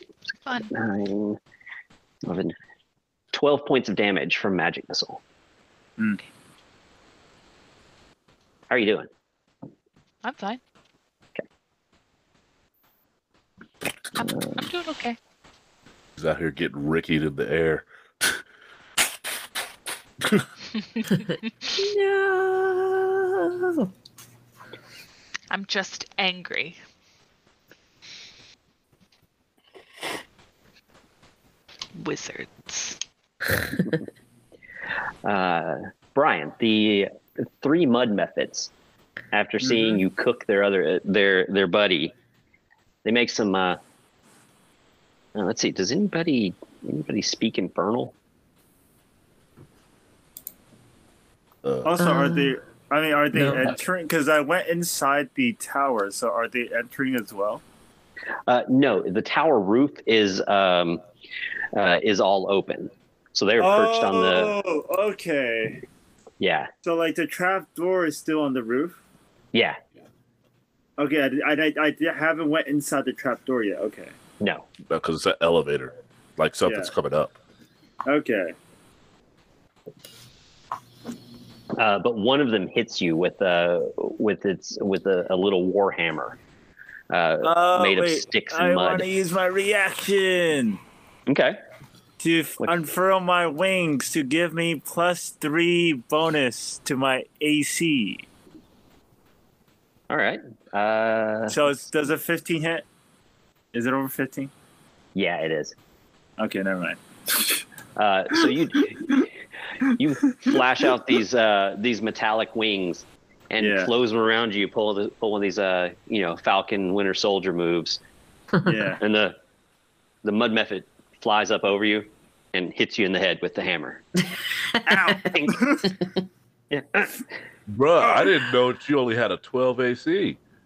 Fun. nine, 11, 12 points of damage from magic missile. Hmm. How are you doing? I'm fine. I'm, I'm doing okay. He's out here getting rickied in the air. No. I'm just angry. Wizards. uh, Brian, the three mud methods. After seeing you cook their other their their buddy, they make some. Uh, uh, let's see. Does anybody anybody speak infernal? Uh, Also, are Um, they? I mean, are they no. entering? Because I went inside the tower, so are they entering as well? Uh, no, the tower roof is um, uh, is all open, so they're perched on the Oh, okay. yeah So like the trap door is still on the roof. yeah Okay, I, I, I, I haven't went inside the trap door yet. Okay, no because it's an elevator. Like something's Yeah. coming up. okay. Uh, but one of them hits you with a with its with a, a little warhammer uh, made of sticks and Oh, I mud. want to use my reaction Okay. to f- What- unfurl my wings to give me plus three bonus to my AC. All right. Uh, So it's, does a 15 hit? Is it over 15? yeah, it is. Okay, never mind. Uh, so you you flash out these uh, these metallic wings and Yeah. close them around you. Pull the, pull one of these uh, you know Falcon Winter Soldier moves, yeah. and the the mud method flies up over you and hits you in the head with the hammer. Ow. Yeah. Oh, Bruh, I didn't know that you only had a 12 AC.